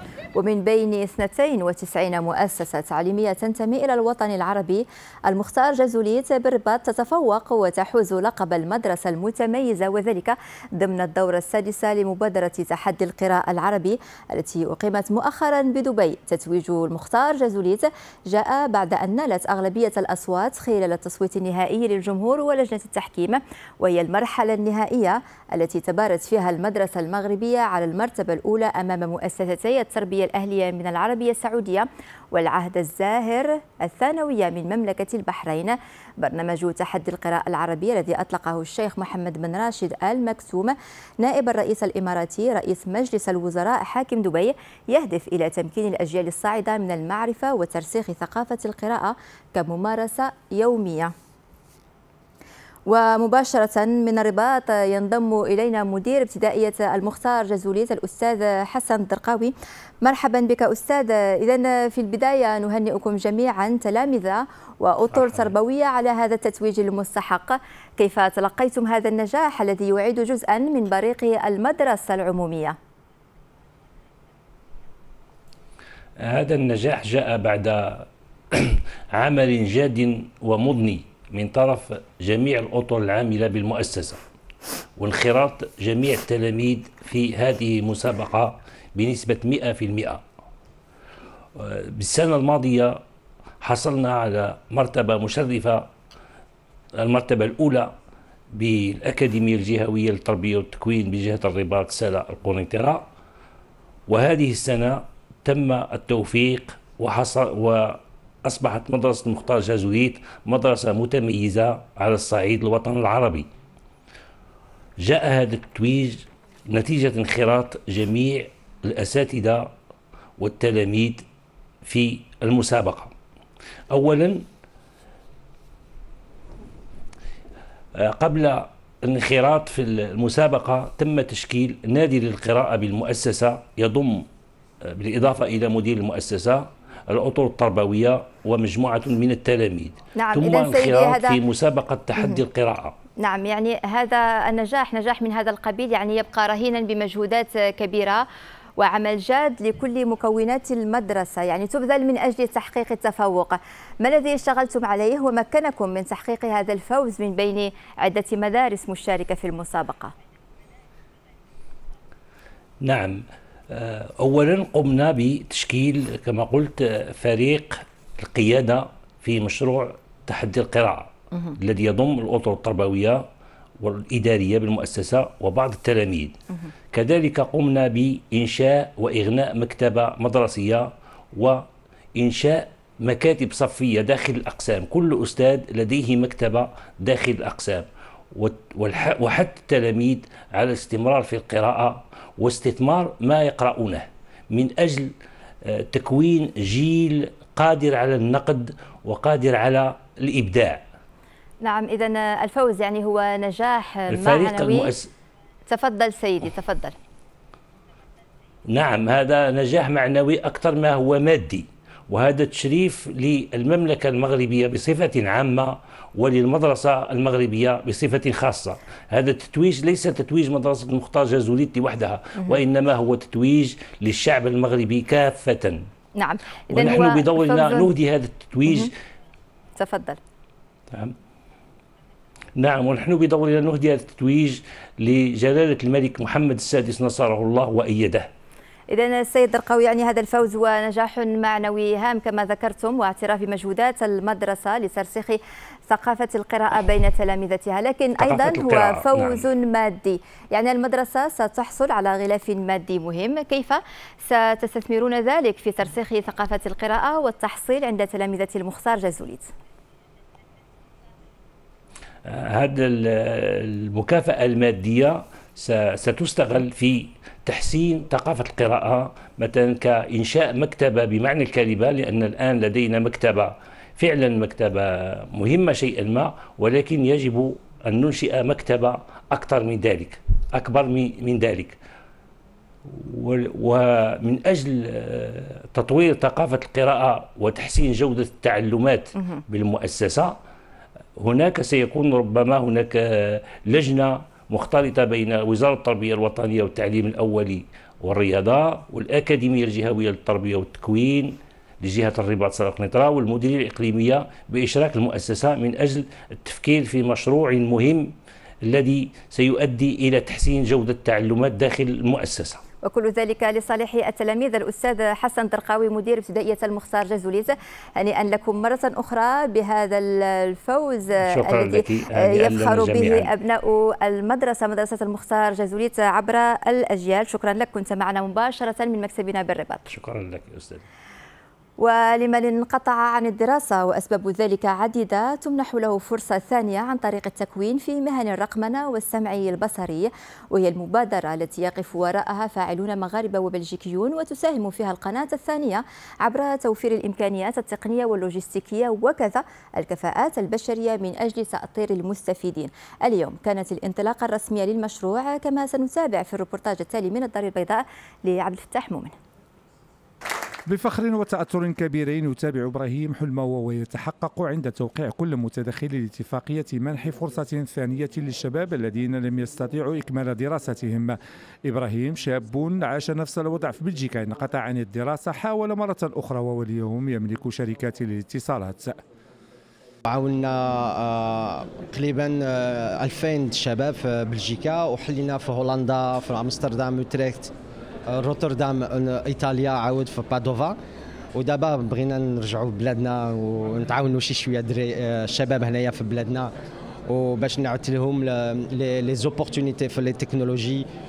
ومن بين 92 مؤسسة تعليمية تنتمي إلى الوطن العربي المختار جازوليت بالرباط تتفوق وتحوز لقب المدرسة المتميزة وذلك ضمن الدورة السادسة لمبادرة تحدي القراءة العربي التي أقيمت مؤخرا بدبي. تتويج المختار جازوليت جاء بعد أن نالت أغلبية الأصوات خلال التصويت النهائي للجمهور ولجنة التحكيم وهي المرحلة النهائية التي تبارت فيها المدرسة المغربية على المرتبة الأولى أمام مؤسستي التربية الأهلية من العربية السعودية والعهد الزاهر الثانوية من مملكة البحرين. برنامج تحدي القراءة العربية الذي أطلقه الشيخ محمد بن راشد آل مكتوم نائب الرئيس الإماراتي رئيس مجلس الوزراء حاكم دبي يهدف إلى تمكين الأجيال الصاعدة من المعرفة وترسيخ ثقافة القراءة كممارسة يومية. ومباشرة من الرباط ينضم إلينا مدير ابتدائية المختار جزوليت الأستاذ حسن الدرقاوي مرحبا بك أستاذ. إذا في البداية نهنئكم جميعا تلامذة وأطر تربوية على هذا التتويج المستحق. كيف تلقيتم هذا النجاح الذي يعد جزءا من بريق المدرسة العمومية؟ هذا النجاح جاء بعد عمل جاد ومضني. من طرف جميع الأطر العاملة بالمؤسسة وانخراط جميع التلاميذ في هذه المسابقة بنسبة 100% بالسنة الماضية حصلنا على مرتبة مشرفة المرتبة الأولى بالأكاديمية الجهوية للتربية والتكوين بجهة الرباط سلا القرنطرة وهذه السنة تم التوفيق وحصل أصبحت مدرسة المختار جازويت مدرسة متميزة على الصعيد الوطن العربي. جاء هذا التتويج نتيجة انخراط جميع الأساتذة والتلاميذ في المسابقة. أولا آه، قبل الانخراط في المسابقة تم تشكيل نادي للقراءة بالمؤسسة يضم آه، بالإضافة إلى مدير المؤسسة الأطر التربوية ومجموعة من التلاميذ. نعم ثم انخراط في مسابقة تحدي القراءة. نعم يعني هذا النجاح نجاح من هذا القبيل يعني يبقى رهينا بمجهودات كبيرة وعمل جاد لكل مكونات المدرسة. يعني تبذل من أجل تحقيق التفوق. ما الذي اشتغلتم عليه ومكنكم من تحقيق هذا الفوز من بين عدة مدارس مشاركة في المسابقة؟ نعم. أولا قمنا بتشكيل كما قلت فريق القيادة في مشروع تحدي القراءة الذي يضم الأطر التربوية والإدارية بالمؤسسة وبعض التلاميذ. كذلك قمنا بإنشاء وإغناء مكتبة مدرسية وإنشاء مكاتب صفية داخل الأقسام. كل أستاذ لديه مكتبة داخل الأقسام وحث التلاميذ على الاستمرار في القراءة واستثمار ما يقرؤونه من أجل آه، تكوين جيل قادر على النقد وقادر على الإبداع. نعم إذا الفوز يعني هو نجاح معنوي. المؤس... تفضل سيدي تفضل. نعم هذا نجاح معنوي أكثر ما هو مادي. وهذا تشريف للمملكة المغربية بصفة عامة وللمدرسة المغربية بصفة خاصة. هذا التتويج ليس تتويج مدرسة المختار جازوليتي وحدها وإنما هو تتويج للشعب المغربي كافة. نعم. ونحن بدورنا نهدي هذا التتويج. تفضل. نعم. نعم ونحن بدورنا نهدي هذا التتويج لجلالة الملك محمد السادس نصره الله وأيده. إذا السيد درقاوي يعني هذا الفوز ونجاح معنوي هام كما ذكرتم واعتراف بمجهودات المدرسة لترسيخ ثقافة القراءة بين تلامذتها. لكن أيضا هو فوز نعم. مادي. يعني المدرسة ستحصل على غلاف مادي مهم. كيف ستستثمرون ذلك في ترسيخ ثقافة القراءة والتحصيل عند تلامذة المختار جازوليت؟ هذا المكافأة المادية ستستغل في تحسين ثقافة القراءة مثلا كإنشاء مكتبة بمعنى الكلمة لأن الآن لدينا مكتبة فعلا مكتبة مهمة شيئا ما ولكن يجب أن ننشئ مكتبة أكثر من ذلك أكبر من ذلك. ومن أجل آه، تطوير ثقافة القراءة وتحسين جودة التعلمات بالمؤسسة هناك سيكون ربما هناك لجنة مختلطة بين وزارة التربية الوطنية والتعليم الأولي والرياضة والأكاديمية الجهوية للتربية والتكوين لجهة الرباط سرق نطرا والمديرية الإقليمية بإشراك المؤسسة من أجل التفكير في مشروع مهم الذي سيؤدي إلى تحسين جودة التعلمات داخل المؤسسة. وكل ذلك لصالح التلاميذ الأستاذ حسن درقاوي مدير ابتدائية المختار جازوليز. هنيئا لكم مرة أخرى بهذا الفوز الذي يفخر به أبناء المدرسة مدرسة المختار جازوليت عبر الأجيال. شكرا لك كنت معنا مباشرة من مكتبنا بالرباط. شكرا لك أستاذ. ولمن انقطع عن الدراسة وأسباب ذلك عديدة تمنح له فرصة ثانية عن طريق التكوين في مهن الرقمنة والسمع البصري وهي المبادرة التي يقف وراءها فاعلون مغاربة وبلجيكيون وتساهم فيها القناة الثانية عبر توفير الإمكانيات التقنية واللوجستيكية وكذا الكفاءات البشرية من أجل تأطير المستفيدين. اليوم كانت الانطلاقة الرسمية للمشروع كما سنتابع في الروبورتاج التالي من الدار البيضاء لعبد الفتاح مؤمن. بفخر وتأثر كبيرين يتابع إبراهيم حلمه ويتحقق عند توقيع كل متدخل لاتفاقية منح فرصة ثانية للشباب الذين لم يستطيعوا إكمال دراستهم. إبراهيم شاب عاش نفس الوضع في بلجيكا انقطع عن الدراسة حاول مرة أخرى ووليهم يملك شركات الاتصالات عاوننا آه، تقريبا 2000 آه، شباب في بلجيكا وحلينا في هولندا في أمستردام وتريكت. روتردام ايطاليا عاود في بادوفا ودابا بغينا نرجعوا بلادنا ونتعاونوا شي شوية دري الشباب هنايا في بلادنا وباش نعطي لهم لي زوبورتونيتي في لي تكنولوجي